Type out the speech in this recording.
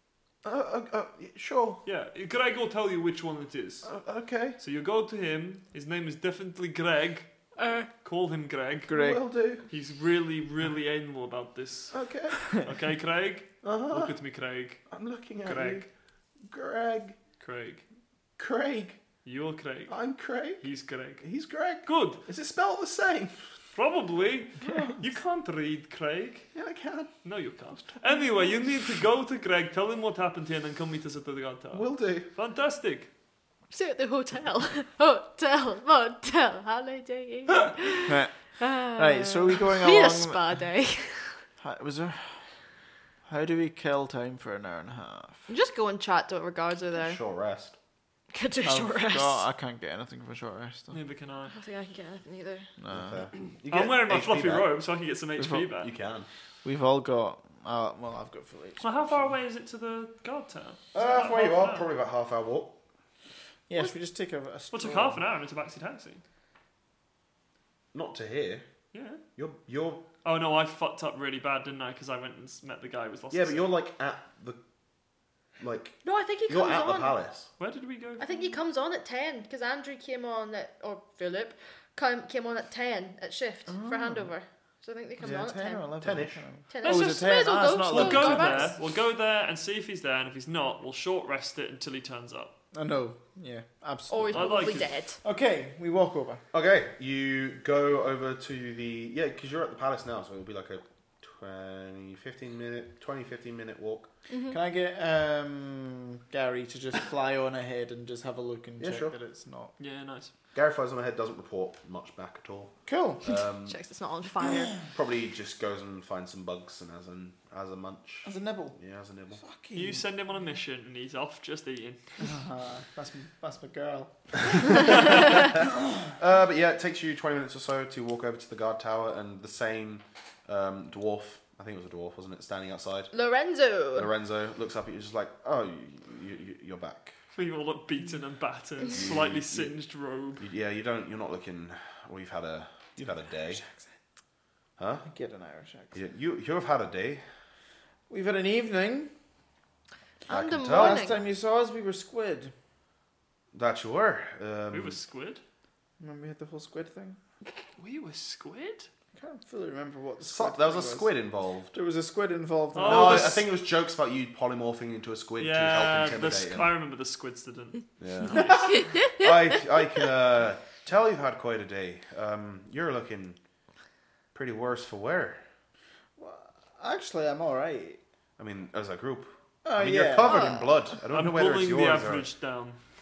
Uh, uh, uh, y- sure. Yeah, Greg will tell you which one it is. Uh, okay. So you go to him. His name is definitely Greg. Call him Greg. Greg. Will do. He's really, really anal about this. Okay. Okay, Craig? Uh-huh. Look at me, Craig. I'm looking at you. Greg. Greg. Craig. Craig. You're Craig. I'm Craig. He's Craig. He's Greg. Good. Is it spelled the same? Probably. You can't read, Craig. Yeah, I can. No, you can't. Anyway, you need to go to Greg, tell him what happened here, and then come meet us at the guard tower. Will do. Fantastic. Stay at the hotel. hotel. Motel. Holiday. Ah. Right. right, so are we going Be a along? spa day. Hi- Was there? How do we kill time for an hour and a half? Just go and chat to what regards are there. Sure rest. Get to a I've short rest. got- I can't get anything for short rest. though. Neither can I. I don't think I can get anything either. No. You I'm get wearing my HP fluffy back. robe so I can get some HP You back. can. We've all got. Uh, well, I've got full HP. Well, how far away is it to the guard tower? Uh, Is it from where half an you are, hour? probably about half hour walk. Yes, we just take a. a Well, it took stroll. half an hour and it's a backseat taxi. Not to here. Yeah. You're you're Oh no, I fucked up really bad, didn't I? Because I went and s- met the guy who was lost. yeah, his son. but you're like at the like No, I think he you're comes at the on. palace. Where did we go? I think he comes on at 10 because Andrew came on at, or Philip, came, came on at 10 at shift for handover. So I think they come Is it on a at 10 or 11? 10. 10-ish. I can't remember. 10 Let's Oh, is just it 10? may as well Ah, go. it's not we'll We'll long. go go back. there. We'll go there and see if he's there, and if he's not, we'll short rest it until he turns up. I know. Yeah, Or absolutely. he's I like probably it. dead. Okay, we walk over. Okay, you go over to the yeah, because you're at the palace now, so it'll be like a 20, 15 minute, 20, 15 minute walk. Can I get um, Gary to just fly on ahead and just have a look and Yeah, check sure. that it's not Yeah, nice. Gary flies on ahead, doesn't report much back at all. cool? Um, Checks it's not on fire. probably just goes and finds some bugs and has an has a munch. As a nibble. Yeah, has a nibble. Fucking. You send him on a mission, and he's off just eating. Ah, that's m- that's my girl. Uh, but yeah, it takes you 20 minutes or so to walk over to the guard tower and the same um, dwarf, I think it was a dwarf, wasn't it, standing outside. Lorenzo. Lorenzo looks up at you, just like, oh, you, you, you're back. We all look beaten and battered, slightly singed robe. You- yeah, you don't. You're not looking. Well, you've had a. You've had a day, huh? I get an Irish accent. You, you you have had a day. We've had an evening. I And the can tell. morning. Last time you saw us, we were squid. That you were. Um, We were squid. Remember we had the whole squid thing? We were squid. I can't fully remember what the so- squid there was a thing squid involved. There was a squid involved. in Oh, no, that. I- the I s- think it was jokes about you polymorphing into a squid to help Yeah, the intimidate squ- him. I remember the squids didn't. Yeah. I, I can uh, tell you've had quite a day. Um, you're looking pretty worse for wear. Actually, I'm all right. I mean, as a group. Oh I mean, yeah. you're covered Oh. in blood. I don't I'm know whether it's pulling the yours or. average down.